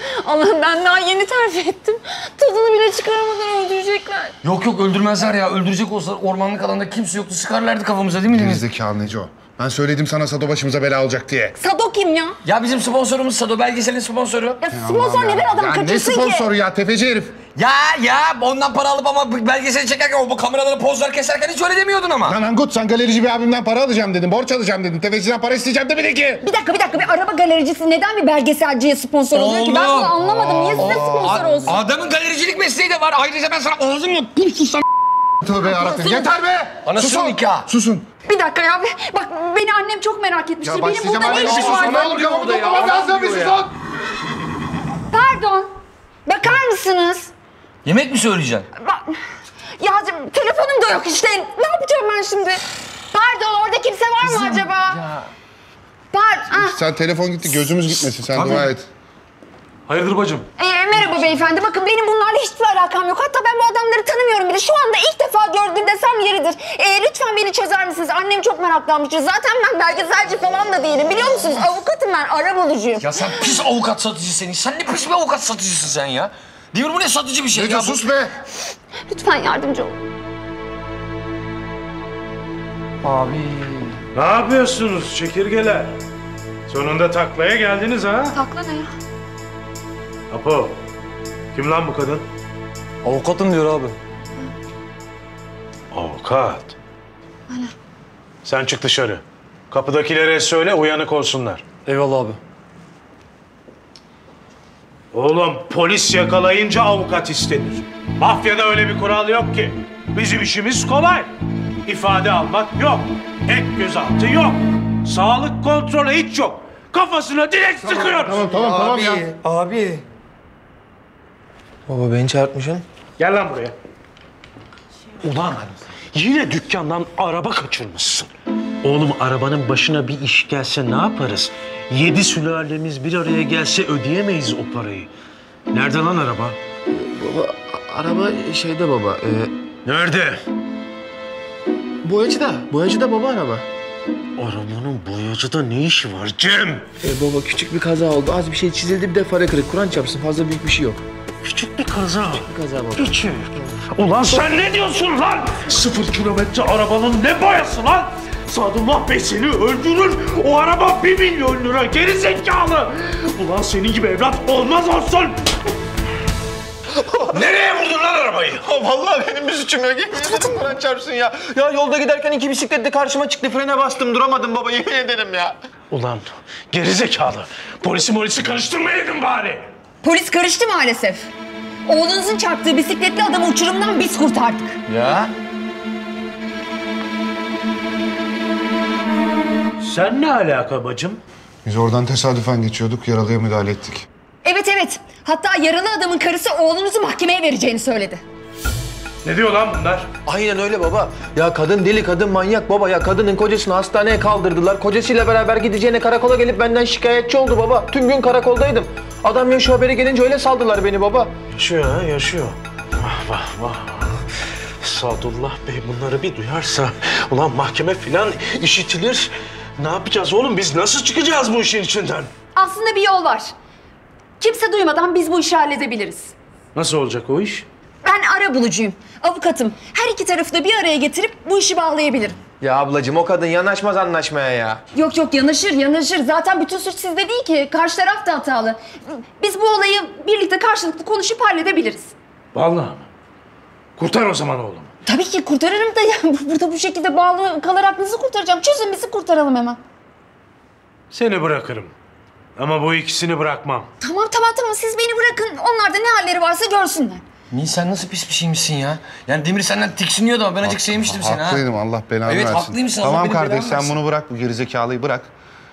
Allah'ım ben daha yeni terfi ettim. Tadını bile çıkaramadan öldürecekler. Yok yok öldürmezler ya. Öldürecek olsalar ormanlık alanda kimse yoktu. Sıkarlardı kafamıza değil mi Deniz? Gerizekalı Neco. Ben söyledim sana Sado başımıza bela olacak diye. Sado kim ya? Ya bizim sponsorumuz Sado belgeselin sponsoru. Ya sponsor neden adam Ya ne kaçırsın ki? sponsoru ya tefeci herif. Ya ya ondan para alıp ama belgeseli çekerken o bu kameraları pozlar keserken hiç öyle demiyordun ama. Lan Angut sen galerici bir abimden para alacağım dedin. Borç alacağım dedin. Tefeciden para isteyeceğim demedin ki. Bir dakika bir dakika bir araba galericisi neden bir belgeselciye sponsor oluyor ki? Ben bunu anlamadım. Niye size sponsor A- olsun? Adamın galericilik mesleği de var. Ayrıca ben sana ağzımla pul sussam. Tövbe yarabbim. Yeter be. Anasının Susun. nikahı. Susun. Bir dakika ya. Bak beni annem çok merak etmiştir. Ya Benim burada ne işim susun. Ne var? olur kafamı toplamam lazım bir susun. Pardon. Bakar mısınız? Yemek mi söyleyeceksin? Ba- Ya telefonum da yok işte. Ne yapacağım ben şimdi? Pardon orada kimse var mı acaba? Par ah. Sen telefon gitti gözümüz gitmesin sen dua et. Hayırdır bacım? Ee, merhaba beyefendi. Bakın benim bunlarla hiçbir alakam yok. Hatta ben bu adamları tanımıyorum bile. Şu anda ilk defa gördüm desem yeridir. Ee, lütfen beni çözer misiniz? Annem çok meraklanmıştır. Zaten ben belgeselci falan da değilim. Biliyor musunuz? Avukatım ben. Ara bulucuyum. Ya sen pis avukat satıcı seni. Sen ne pis bir avukat satıcısın sen ya. Değil mi bu ne satıcı bir şey Neco ya? sus be. Lütfen yardımcı olun. Abi. Ne yapıyorsunuz çekirgeler? Sonunda taklaya geldiniz ha? Takla ne ya? Apo, kim lan bu kadın? Avukatım diyor abi. Avukat. Sen çık dışarı. Kapıdakilere söyle uyanık olsunlar. Eyvallah abi. Oğlum polis yakalayınca avukat istenir. Mafyada öyle bir kural yok ki. Bizim işimiz kolay. İfade almak yok. Ek gözaltı yok. Sağlık kontrolü hiç yok. Kafasına direkt sıkıyoruz. Tamam tamam tamam ya. Abi. Baba beni çarpmışsın. Gel lan buraya. Ulan yine dükkandan araba kaçırmışsın. Oğlum arabanın başına bir iş gelse ne yaparız? Yedi sülalemiz bir araya gelse ödeyemeyiz o parayı. Nerede lan araba? Baba araba şeyde baba. E, Nerede? boyacıda. Boyacıda baba araba. Arabanın boyacıda ne işi var Cem? E, baba küçük bir kaza oldu. Az bir şey çizildi bir de fare kırık. Kur'an çarpsın fazla büyük bir şey yok. Küçük bir kaza. Bir kaza baba. Küçük. Ulan sen ne diyorsun lan? Sıfır kilometre arabanın ne boyası lan? Sadullah Bey seni öldürür. O araba bir milyon lira geri zekalı. Ulan senin gibi evlat olmaz olsun. Nereye vurdun lan arabayı? Vallahi benim bir suçum yok. Yemin ederim çarpsın ya. Ya yolda giderken iki bisikletle karşıma çıktı. Frene bastım duramadım baba yemin ederim ya. Ulan geri zekalı. Polisi molisi karıştırmayaydın bari. Polis karıştı maalesef. Oğlunuzun çarptığı bisikletli adamı uçurumdan biz kurtardık. Ya. Sen ne alaka bacım? Biz oradan tesadüfen geçiyorduk yaralıya müdahale ettik. Evet evet. Hatta yaralı adamın karısı oğlunuzu mahkemeye vereceğini söyledi. Ne diyor lan bunlar? Aynen öyle baba. Ya kadın deli kadın manyak baba. Ya kadının kocasını hastaneye kaldırdılar. Kocasıyla beraber gideceğine karakola gelip benden şikayetçi oldu baba. Tüm gün karakoldaydım. Adam ya şu haberi gelince öyle saldılar beni baba. Yaşıyor ha, yaşıyor. Vah vah vah. Sadullah Bey bunları bir duyarsa, ulan mahkeme filan işitilir. Ne yapacağız oğlum? Biz nasıl çıkacağız bu işin içinden? Aslında bir yol var. Kimse duymadan biz bu işi halledebiliriz. Nasıl olacak o iş? Ben ara bulucuyum. Avukatım. Her iki tarafı da bir araya getirip bu işi bağlayabilirim. Ya ablacığım o kadın yanaşmaz anlaşmaya ya. Yok yok yanaşır yanaşır. Zaten bütün suç sizde değil ki. Karşı taraf da hatalı. Biz bu olayı birlikte karşılıklı konuşup halledebiliriz. Vallahi mı? Kurtar o zaman oğlum. Tabii ki kurtarırım da ya burada bu şekilde bağlı kalarak nasıl kurtaracağım? Çözün bizi kurtaralım hemen. Seni bırakırım. Ama bu ikisini bırakmam. Tamam tamam tamam siz beni bırakın. Onlar da ne halleri varsa görsünler. Niye sen nasıl pis bir şeymişsin ya? Yani Demir senden tiksiniyordu ama ben acık sevmiştim seni ha. Haklıydım Allah belanı Evet, versin. haklıymışsın, Allah Tamam benim kardeş belamı sen versin. bunu bırak bu gerizekalıyı bırak.